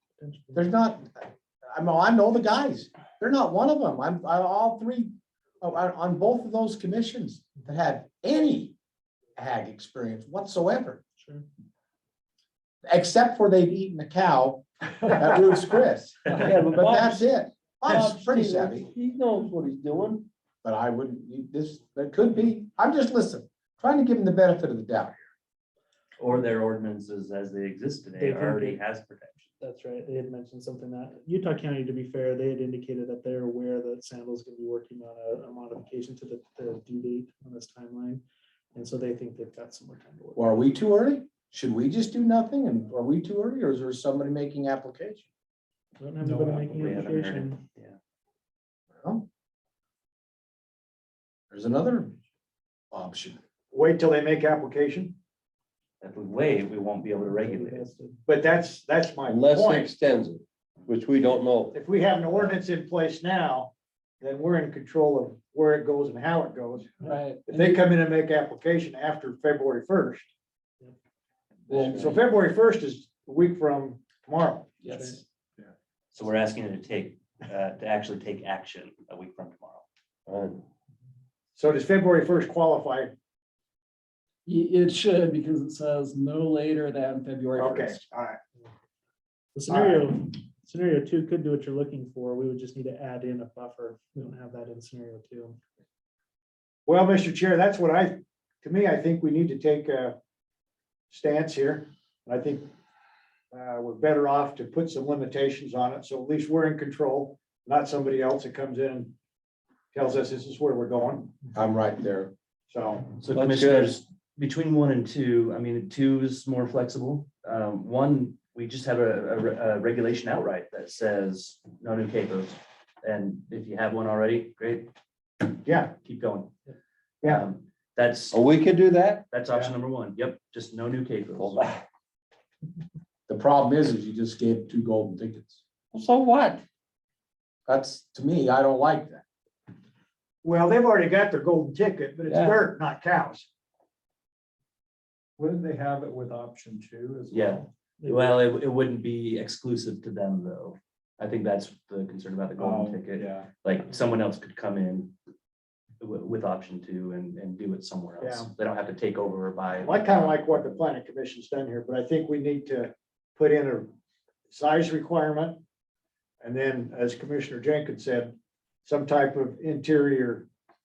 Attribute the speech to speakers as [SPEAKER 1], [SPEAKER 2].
[SPEAKER 1] There's not, I know, I know the guys, they're not one of them, I'm, I'm all three, oh, on, on both of those commissions that have any ag experience whatsoever.
[SPEAKER 2] Sure.
[SPEAKER 1] Except for they've eaten a cow at Ruth's Chris,
[SPEAKER 2] Yeah,
[SPEAKER 1] but that's it, I'm
[SPEAKER 2] Bob's-
[SPEAKER 1] pretty savvy.
[SPEAKER 2] He knows what he's doing.
[SPEAKER 1] But I wouldn't, you- this, there could be, I'm just listening, trying to give them the benefit of the doubt.
[SPEAKER 3] Or their ordinances as they exist today
[SPEAKER 4] They think
[SPEAKER 3] already
[SPEAKER 4] it-
[SPEAKER 3] has protection.
[SPEAKER 4] That's right. They had mentioned something that Utah County, to be fair, they had indicated that they're aware that Sandals gonna be working on a, a modification to the, the due date on this timeline. And so they think they've got some more time to work.
[SPEAKER 1] Well, are we too early? Should we just do nothing? And are we too early or is there somebody making application?
[SPEAKER 4] I don't have anybody
[SPEAKER 2] No,
[SPEAKER 4] making
[SPEAKER 3] we
[SPEAKER 4] an
[SPEAKER 3] haven't heard
[SPEAKER 4] application.
[SPEAKER 1] Well, There's another option.
[SPEAKER 5] wait till they make application,
[SPEAKER 3] If we wait, we won't be able to regulate it.
[SPEAKER 5] but that's, that's my
[SPEAKER 2] Unless they
[SPEAKER 5] point.
[SPEAKER 2] extends it, which we don't know.
[SPEAKER 5] If we have an ordinance in place now, then we're in control of where it goes and how it goes.
[SPEAKER 2] Right.
[SPEAKER 5] If they come in and make application after February first, so February first is a week from tomorrow.
[SPEAKER 4] Yes.
[SPEAKER 3] So we're asking it to take, uh, to actually take action a week from tomorrow.
[SPEAKER 5] So does February first qualify?
[SPEAKER 6] It should, because it says no later than February
[SPEAKER 5] Okay,
[SPEAKER 6] first.
[SPEAKER 5] all right.
[SPEAKER 4] The scenario, scenario two could do what you're looking for. We would just need to add in a buffer. We don't have that in scenario two.
[SPEAKER 5] Well, Mr. Chair, that's what I, to me, I think we need to take a stance here. I think uh, we're better off to put some limitations on it, so at least we're in control, not somebody else that comes in and tells us this is where we're going,
[SPEAKER 1] I'm right there.
[SPEAKER 5] so.
[SPEAKER 3] So
[SPEAKER 2] That's
[SPEAKER 3] commissioners, between one and two, I mean, two is more flexible. Um, one, we just have a, a re- a regulation outright that says no new capos. And if you have one already, great,
[SPEAKER 5] Yeah,
[SPEAKER 3] keep going.
[SPEAKER 5] Yeah.
[SPEAKER 3] Um, That's,
[SPEAKER 2] Oh, we could do that?
[SPEAKER 3] that's option number one. Yep, just no new capos.
[SPEAKER 1] The problem is, is you just gave two golden tickets.
[SPEAKER 2] So what?
[SPEAKER 1] That's, to me, I don't like that.
[SPEAKER 5] well, they've already got their golden ticket, but it's
[SPEAKER 2] Yeah.
[SPEAKER 5] dirt, not cows.
[SPEAKER 6] Wouldn't they have it with option two as
[SPEAKER 3] Yeah, well, it, it wouldn't be exclusive to them though. I think that's the concern about the
[SPEAKER 5] Um,
[SPEAKER 3] golden ticket.
[SPEAKER 6] Oh, Yeah.
[SPEAKER 3] Like someone else could come in with, with option two and, and do it somewhere else.
[SPEAKER 5] Yeah.
[SPEAKER 3] They don't have to take over or buy.
[SPEAKER 5] I kind of like what the planning commission's done here, but I think we need to put in a size requirement. And then, as Commissioner Jenkins said, some type of interior